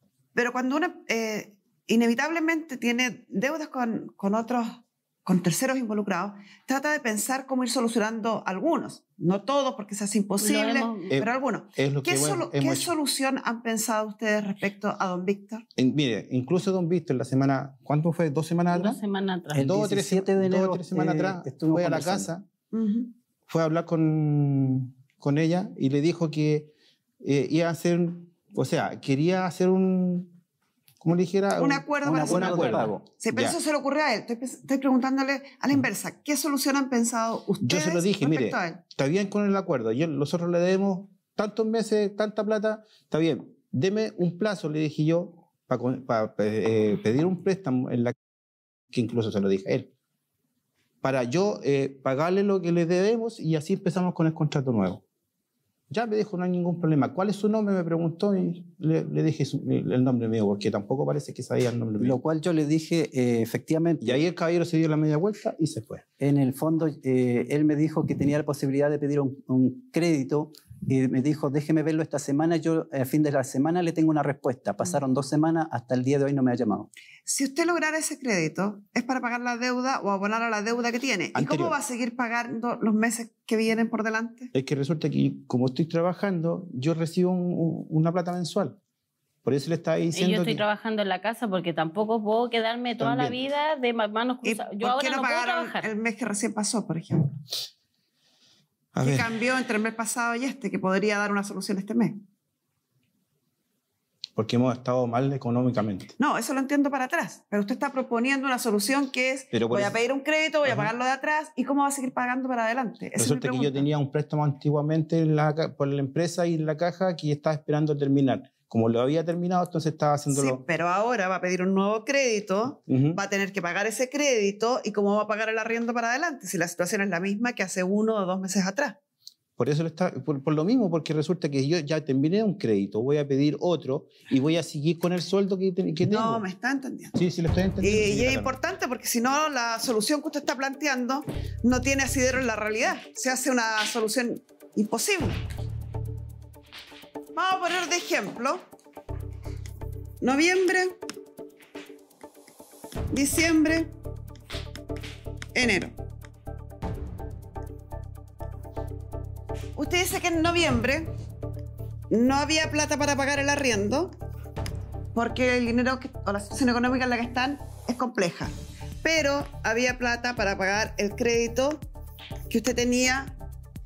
Pero cuando uno eh, inevitablemente tiene deudas con, con otros, con terceros involucrados, trata de pensar cómo ir solucionando algunos. No todos, porque se hace imposible, hemos- pero algunos. Es ¿Qué, hemos qué hecho. solución han pensado ustedes respecto a don Víctor? En- mire, incluso Don Víctor la semana, ¿cuánto fue? ¿Dos semanas Dos atrás? semanas atrás. El dos o tres, 17 de dos o enero, tres semanas eh, atrás estuvimos fue a la casa, Ujú. fue a hablar con, con ella y le dijo que eh, iba a hacer, o sea, quería hacer un, ¿cómo le dijera? Un acuerdo Un para buen acuerdo. Sí, pero Ya. eso se le ocurrió a él. Estoy, estoy preguntándole a la inversa. ¿Qué solución han pensado ustedes Yo se lo dije, mire, está bien con el acuerdo, yo, nosotros le debemos tantos meses, tanta plata, está bien, deme un plazo, le dije yo, para pedir un préstamo en la que incluso se lo dije a él, para yo eh, pagarle lo que le debemos y así empezamos con el contrato nuevo. Ya me dijo, no hay ningún problema. ¿Cuál es su nombre? Me preguntó y le, le dije su- el nombre mío, porque tampoco parece que sabía el nombre mío. Lo cual yo le dije, eh, efectivamente, Y ahí el caballero se dio la media vuelta y se fue. en el fondo, eh, él me dijo que tenía la posibilidad de pedir un, un crédito y me dijo, déjeme verlo esta semana, yo al fin de la semana le tengo una respuesta. Pasaron dos semanas, hasta el día de hoy no me ha llamado. Si usted lograra ese crédito, ¿es para pagar la deuda o abonar a la deuda que tiene? ¿Y cómo Anterior. va a seguir pagando los meses que vienen por delante? Es que resulta que como estoy trabajando, yo recibo un- un- una plata mensual. Por eso le estaba Y diciendo yo estoy que- trabajando en la casa porque tampoco puedo quedarme toda la También. vida de ma- manos ¿Y cruzadas. por Yo ahora no, puedo trabajar. el mes que recién pasó, por ejemplo? A ¿Qué ver, cambió entre el mes pasado y este que podría dar una solución este mes? porque hemos estado mal económicamente. No, eso lo entiendo para atrás. Pero usted está proponiendo una solución que es, Pero voy a pedir un crédito, voy a pagarlo de atrás, ¿y cómo va a seguir pagando para adelante? Esa es Resulta que yo tenía un préstamo antiguamente en la ca- por la empresa y en la caja que estaba esperando terminar. Como lo había terminado, entonces estaba Sí, haciéndolo. pero ahora va a pedir un nuevo crédito, Ujú. va a tener que pagar ese crédito y cómo va a pagar el arriendo para adelante si la situación es la misma que hace uno o dos meses atrás. Por eso lo está, por, por lo mismo, porque resulta que yo ya terminé un crédito, voy a pedir otro y voy a seguir con el sueldo que, que tengo. No, me está entendiendo. Sí, sí, lo estoy Y, entendiendo. y señora es importante porque si no, la solución que usted está planteando no tiene asidero en la realidad. Se hace una solución imposible. Vamos a poner de ejemplo noviembre, diciembre, enero. Usted dice que en noviembre no había plata para pagar el arriendo porque el dinero o la situación económica en la que están es compleja. Pero había plata para pagar el crédito que usted tenía